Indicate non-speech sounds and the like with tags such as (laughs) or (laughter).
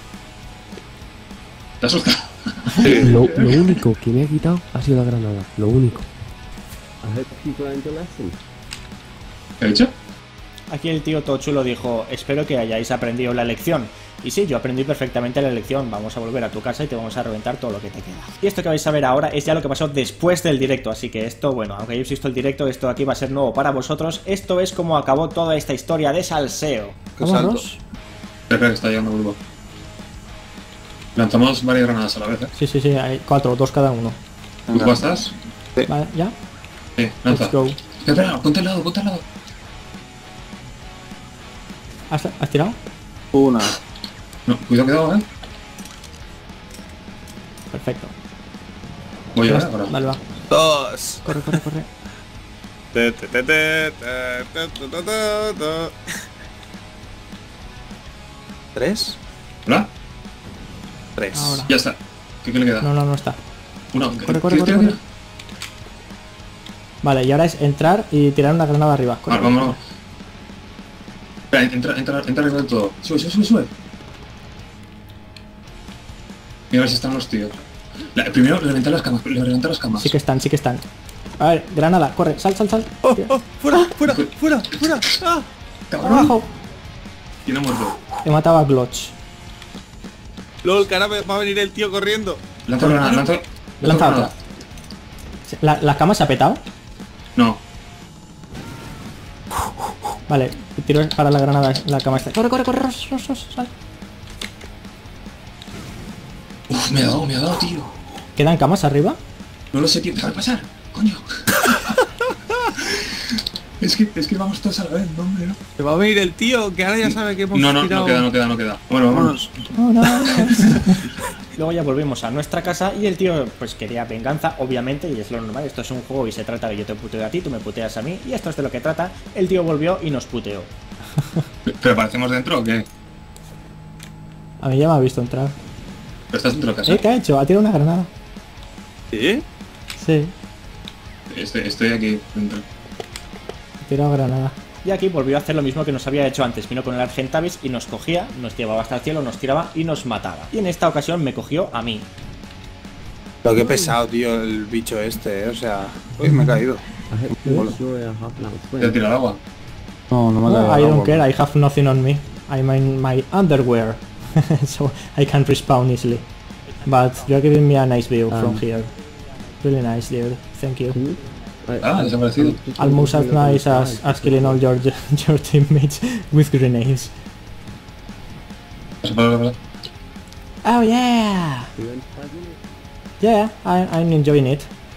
¿Te asusta? (laughs) Lo, lo (laughs) único que me ha quitado ha sido la granada. Lo único. I hope people learned a lesson. ¿Qué ha dicho? Aquí el tío Tochulo dijo, espero que hayáis aprendido la lección. Y sí, yo aprendí perfectamente la lección. Vamos a volver a tu casa y te vamos a reventar todo lo que te queda. Y esto que vais a ver ahora es ya lo que pasó después del directo. Así que esto, bueno, aunque hayáis visto el directo, esto aquí va a ser nuevo para vosotros. Esto es como acabó toda esta historia de salseo. Vámonos. Espera, que está llegando Bulbo. Lanzamos varias granadas a la vez, ¿eh? Sí, sí, sí, hay cuatro, dos cada uno. ¿Bulbo estás? Vale, ¿ya? Sí, lanza. Let's go. Espera, espera, ponte al lado, ponte al lado. ¿Has, has tirado? Una. No, cuidado, cuidado, eh. Perfecto. Voy a ver, ahora. Vale, va. Dos. Corre, corre, corre. ¿Tres? ¿Hola? Tres. Ahora. Ya está. ¿Qué, ¿Qué, le queda? No, no, no está. Una, corre, corre, corre, corre, Vale, y ahora es entrar y tirar una granada arriba. Corre, vale, vámonos. Espera, entra, entra, entra arriba del todo. Sube, sube, sube, sube. Mira a ver si están los tíos. La- primero reventar las camas, reventar las camas. Sí que están, sí que están. A ver, granada, corre, sal, sal, sal. ¡Oh, oh! ¡Fuera, fuera, fuera, fuera! ¡Ah! ¡Cabrón! Abajo. ¿Quién ha muerto? He matado a Glotch. LOL, que ahora va a venir el tío corriendo. Lanza granada, lanza. Lanza granada. otra. ¿La, ¿La cama se ha petado? No. Vale, tiro para la granada la cama está. Corre, corre, corre, ros, ros, ros, sal. Me ha dado, me ha dado, tío. ¿Quedan camas arriba? No lo sé, tío. Déjame pasar. Coño. (laughs) es que, es que vamos todos a la vez, no, hombre, no. Se va a venir el tío, que ahora ya sabe que hemos No, no, tirado... no queda, no queda, no queda. Bueno, vámonos. No. (laughs) Luego ya volvimos a nuestra casa y el tío pues quería venganza, obviamente, y es lo normal, esto es un juego y se trata de yo te puteo a ti, tú me puteas a mí, y esto es de lo que trata. El tío volvió y nos puteó. (laughs) ¿Pero aparecemos dentro o qué? A mí ya me ha visto entrar. ¿Pero estás dentro de casa? ¿Eh? ¿Qué ha hecho? Ha tirado una granada. ¿Sí? Sí, Estoy, estoy aquí dentro. ha tirado granada. Y aquí volvió a hacer lo mismo que nos había hecho antes. Vino con el Argentavis y nos cogía, nos llevaba hasta el cielo, nos tiraba y nos mataba. Y en esta ocasión me cogió a mí. Lo que pesado, tío, el bicho este, eh, o sea... Uy, me he caído. Te tirado agua. No, no me No, I don't care, I have nothing on me. I'm in my underwear. (laughs) so I can respawn easily. But you're giving me a nice view from Um. here. Really nice, dude. Thank you. Ah, desaparecido. Almost as nice as, as killing all your, (laughs) your teammates (laughs) with grenades. Oh yeah! Yeah, I, I'm enjoying it.